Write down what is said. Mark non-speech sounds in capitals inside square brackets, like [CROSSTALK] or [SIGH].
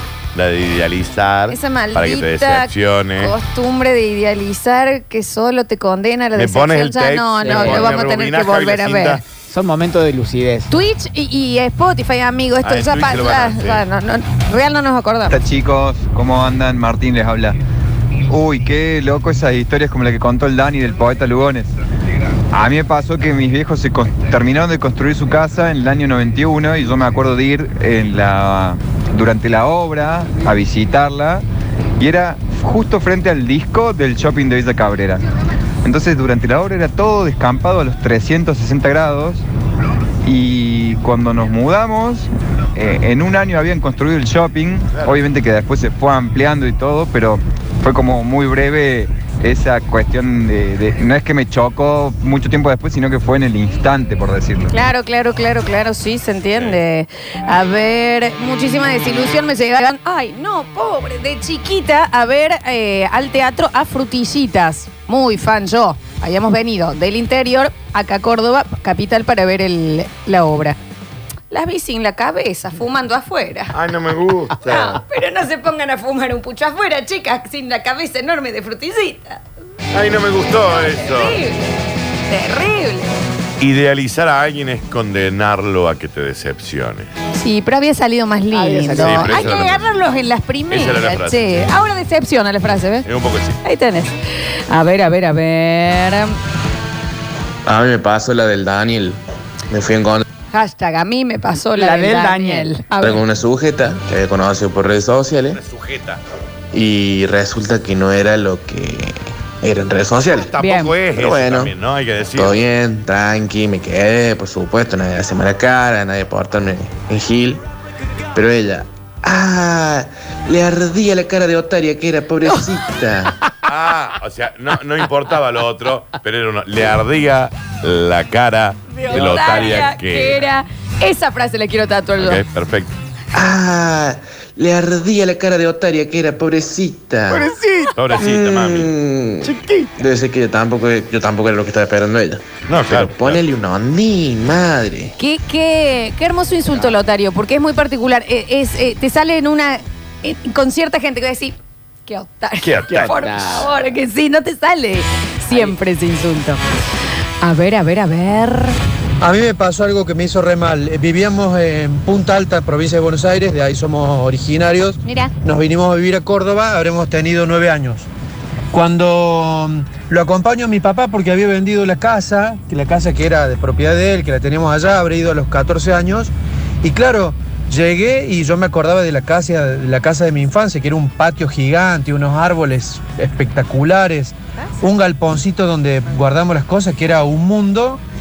la de idealizar. Esa Para que te maldita decepcione. costumbre de idealizar que solo te condena la Me decepción. pones el ya tape, no, me no, pones lo vamos a el tener que rubinajo y la volver a cinta. ver. Son momentos de lucidez. Twitch y, y Spotify, amigo, esto Ah, en ya Twitch lo pasa. van a- sí. ya, no, no, real no nos acordamos. Hola chicos, ¿cómo andan? Martín les habla. Uy, qué loco esas historias como la que contó el Dani del poeta Lugones. A mí me pasó que mis viejos se con- terminaron de construir su casa en el año 91 y yo me acuerdo de ir en la, durante la obra a visitarla y era justo frente al disco del shopping de Villa Cabrera. Entonces durante la obra era todo descampado a los 360 grados y cuando nos mudamos, eh, en un año habían construido el shopping, obviamente que después se fue ampliando y todo, pero fue como muy breve esa cuestión de, de- no es que me chocó mucho tiempo después, sino que fue en el instante, por decirlo. Claro, claro, claro, claro, sí, se entiende. A ver, muchísima desilusión me llegaban. Ay, no, pobre, de chiquita, a ver eh, al teatro a frutillitas. Muy fan yo. Habíamos venido del interior acá a Córdoba, capital, para ver el- la obra. Las vi sin la cabeza, fumando afuera. Ay, no me No, gusta. pero no se pongan a fumar un pucho afuera, chicas, sin la cabeza enorme de frutillitas. Ah. Ay, no me gustó eso. Terrible. Terrible. Idealizar a alguien es condenarlo a que te decepcione. Sí, pero había salido más lindo. Había salido. Sí, pero Hay esa que era la agarrarlos en las Esa era la primeras, frase. che. Ahora decepciona la frase, ¿ves? Es un poco así. Ahí tenés. A ver, a ver, a ver. A mí me pasó la del Daniel. Me fui a encontrar Hashtag, a mí me pasó la, La del del Daniel. Daniel. A ver. con una sujeta que había conocido por redes sociales Sujeta. y resulta que no era lo que era en redes sociales. Tampoco es Pero eso bueno. también, ¿no? Hay que decir. Todo bien, tranqui, me quedé, por supuesto, nadie hace mala cara, nadie puede portarme en Gil. Pero ella, ¡ah! Le ardía la cara de Otaria que era pobrecita. [LAUGHS] Ah, o sea, no, no importaba lo otro, pero era uno. Le ardía la cara de, De lo Otaria, otaria que que era. era. Esa frase la quiero tatuar yo. Ok, perfecto. [LAUGHS] ¡ah! Le ardía la cara de Otaria que era pobrecita. Pobrecita, mami. Mm, Debe ser que yo tampoco, yo tampoco era lo que estaba esperando ella. No, claro. Pero ponele un ondí, madre. Qué, qué, qué hermoso insulto, Lotario, porque es muy particular. Eh, es, eh, te sale en una. eh, con cierta gente que va a decir. Qué otario. Qué otario. Por favor, que sí, no te sale. Siempre ese insulto. A ver, a ver, a ver. A mí me pasó algo que me hizo re mal. Eh, Vivíamos en Punta Alta, provincia de Buenos Aires, de ahí somos originarios. Mira. Nos vinimos a vivir a Córdoba, habremos tenido nueve años. Cuando mm, lo acompaño a mi papá porque había vendido la casa, que la casa que era de propiedad de él, que la teníamos allá, habré ido a los 14 años. Y claro, llegué y yo me acordaba de la casa, de la casa de mi infancia, que era un patio gigante, unos árboles espectaculares, un galponcito donde guardamos las cosas, que era un mundo.